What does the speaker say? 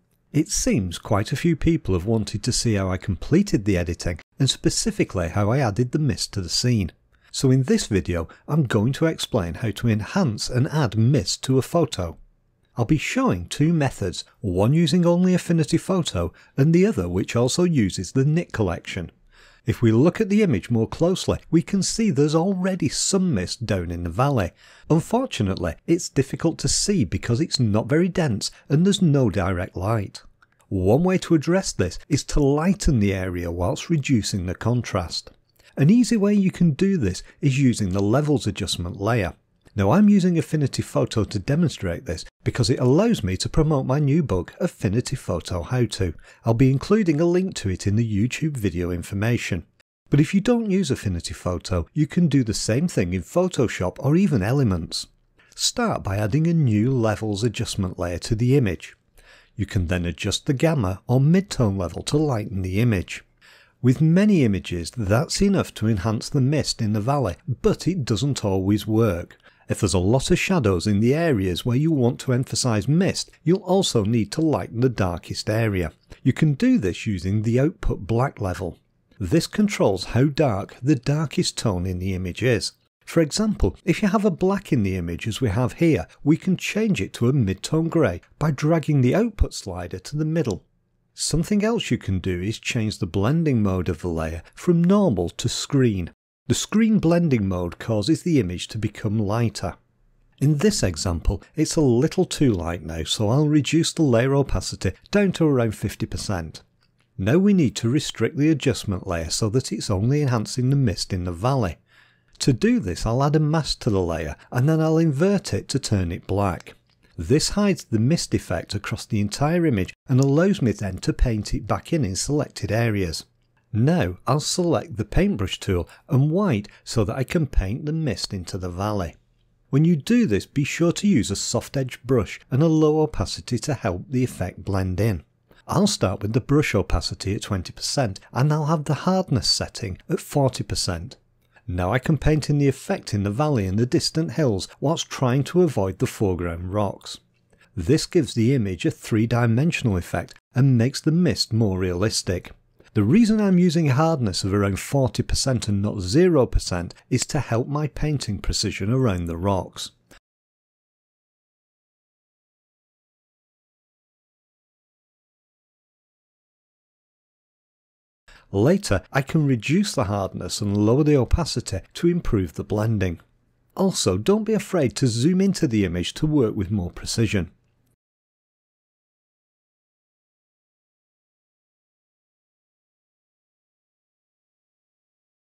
It seems quite a few people have wanted to see how I completed the editing and specifically how I added the mist to the scene. So in this video I'm going to explain how to enhance and add mist to a photo. I'll be showing two methods, one using only Affinity Photo and the other which also uses the Nik collection. If we look at the image more closely, we can see there's already some mist down in the valley. Unfortunately, it's difficult to see because it's not very dense and there's no direct light. One way to address this is to lighten the area whilst reducing the contrast. An easy way you can do this is using the levels adjustment layer. Now I'm using Affinity Photo to demonstrate this because it allows me to promote my new book Affinity Photo How To. I'll be including a link to it in the YouTube video information. But if you don't use Affinity Photo, you can do the same thing in Photoshop or even Elements. Start by adding a new Levels adjustment layer to the image. You can then adjust the gamma or midtone level to lighten the image. With many images, that's enough to enhance the mist in the valley, but it doesn't always work. If there's a lot of shadows in the areas where you want to emphasize mist, you'll also need to lighten the darkest area. You can do this using the output black level. This controls how dark the darkest tone in the image is. For example, if you have a black in the image as we have here, we can change it to a mid-tone grey by dragging the output slider to the middle. Something else you can do is change the blending mode of the layer from normal to screen. The screen blending mode causes the image to become lighter. In this example, it's a little too light now, so I'll reduce the layer opacity down to around 50%. Now we need to restrict the adjustment layer so that it's only enhancing the mist in the valley. To do this I'll add a mask to the layer and then I'll invert it to turn it black. This hides the mist effect across the entire image and allows me then to paint it back in in selected areas. Now I'll select the paintbrush tool and white so that I can paint the mist into the valley. When you do this be sure to use a soft edge brush and a low opacity to help the effect blend in. I'll start with the brush opacity at 20% and I'll have the hardness setting at 40%. Now I can paint in the effect in the valley and the distant hills whilst trying to avoid the foreground rocks. This gives the image a three-dimensional effect and makes the mist more realistic. The reason I'm using hardness of around 40% and not 0% is to help my painting precision around the rocks. Later, I can reduce the hardness and lower the opacity to improve the blending. Also, don't be afraid to zoom into the image to work with more precision.